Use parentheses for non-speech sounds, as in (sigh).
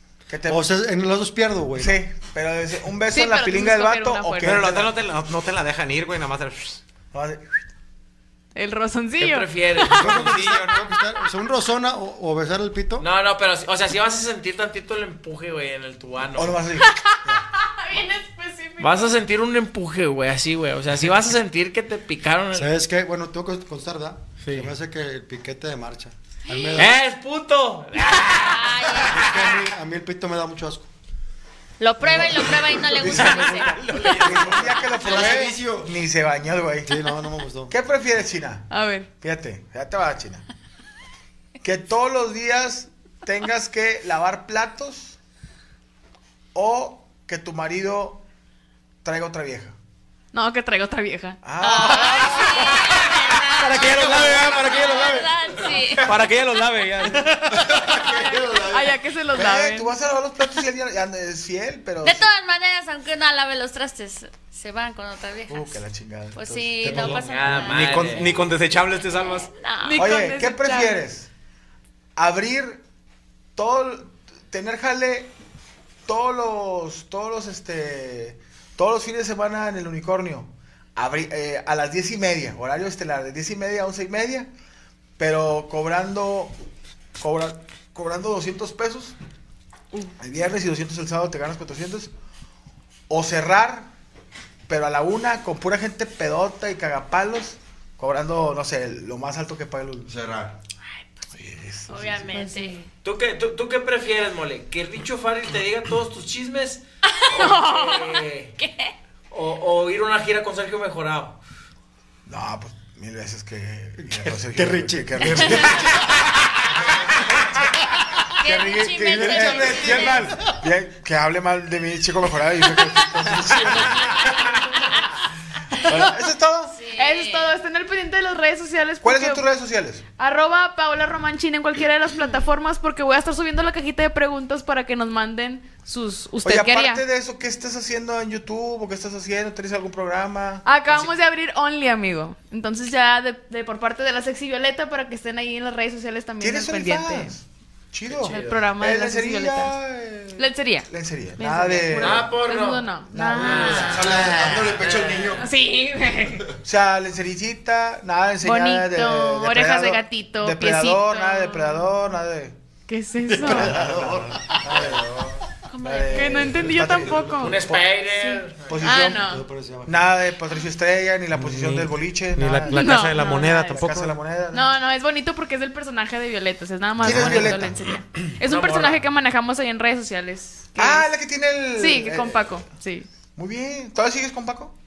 Que te- O sea, en los dos pierdo, güey. sí, pero es un beso Sí, en la pero tienes pilinga del que coger vato una o que fuerte. Pero la otra no te, la, no te la dejan ir, güey, nada más. te- No, así- El ¿Qué rozoncillo. prefieres? (laughs) O sea, un rozona o, o besar el pito. No, no, pero, o sea, si vas a sentir tantito el empuje, güey, en el tubano. O nomás así. Bien específico. Vas a sentir un empuje, güey, así, güey. O sea, si vas a sentir que te picaron el... ¿Sabes qué? Bueno, tengo que constar, ¿verdad? Sí. Se me hace que el piquete de marcha. A mí, me da- ¡Eh, es puto! Ay, es que a mí- a mí el pito me da mucho asco. lo prueba y lo prueba y no le gusta, dice. Un día que lo Se le hace vicio. probé, ni se bañó el güey. Sí, no, no me gustó. ¿Qué prefieres, China? A ver. Fíjate, ya te va China. Que todos los días tengas que lavar platos o que tu marido traiga otra vieja. No, que traigo otra vieja. para que ya lo lave, para que ya La verdad, sí. (laughs) Para que ella los lave, ya. Ay, ya que se los laven. tú vas a lavar los platos y él ya, ya es fiel, pero... De todas maneras, aunque una lave los trastes, se van con otra vieja. Uh, que la chingada. Pues Entonces, sí, ¿qué no pasó? pasa Nada nada. más. Ni con, ni con desechables te salvas. No. Ni con Oye, ¿qué desechable. prefieres? Abrir todo, tener jale todos los, todos los, este, todos los fines de semana en el unicornio. Abri- eh, a las diez y media, horario estelar, de diez y media a once y media, pero cobrando, cobra- cobrando 200 pesos Mm. el viernes y 200 el sábado te ganas 400. O cerrar, pero a la una con pura gente pedota y cagapalos, cobrando, no sé, lo más alto que pague el Cerrar. Obviamente. ¿Tú qué, tú, tú qué prefieres, mole? ¿Que Richo Farrell te diga todos tus chismes? ¿O, que- o, o ir a una gira con Sergio Mejorado? No, pues mil veces que. (laughs) que Richie. Que Richie. Qué Que- que- chismes, que- qué que- chismes. bien mal, eh, bien, que hable mal de mi chico mejorado. y dice que- Bueno, Eso es todo. Sí. Eso es todo. Estén al pendiente de las redes sociales. ¿Cuáles son porque- tus redes sociales? Arroba Paola Romanchina en cualquiera de las plataformas porque voy a estar subiendo la cajita de preguntas para que nos manden sus... ¿Usted Oye, qué haría? aparte de eso, ¿qué estás haciendo en YouTube? ¿O qué estás haciendo? ¿Tienes algún programa? Acabamos de abrir Only, amigo. Entonces ya de, de por parte de la Sexy Violeta para que estén ahí en las redes sociales también al ¿Tienes pendiente. OnlyFans? Chido. El programa de Eh, las Sexy Violetas. lencería. eh, Lencería. Lencería. Nada de. Ah, Nada porno. no. Sale dándole pecho al niño. Sí. O sea, lencericita, nada de enseñar de, de Bonito, orejas de depredador- gatito, depredador, piecito. nada de depredador, nada de. ¿Qué es eso? ¿Cómo nada de- que no entendí yo Patri- tampoco. Un spider. Ah, Posición, no. Nada de Patricio Estrella, ni la posición Ni- del boliche. Ni nada la, de- la No, casa de la no, moneda nada. tampoco. Casa de la moneda. No, no, es bonito porque es el personaje de Violeta. Es nada más ¿Quién es bonito Violeta? lencería. Es un Una personaje morra. que manejamos ahí en redes sociales. que Ah, es- la que tiene el. Sí, que eh, con Paco, sí. Muy bien. ¿Todavía sigues con Paco?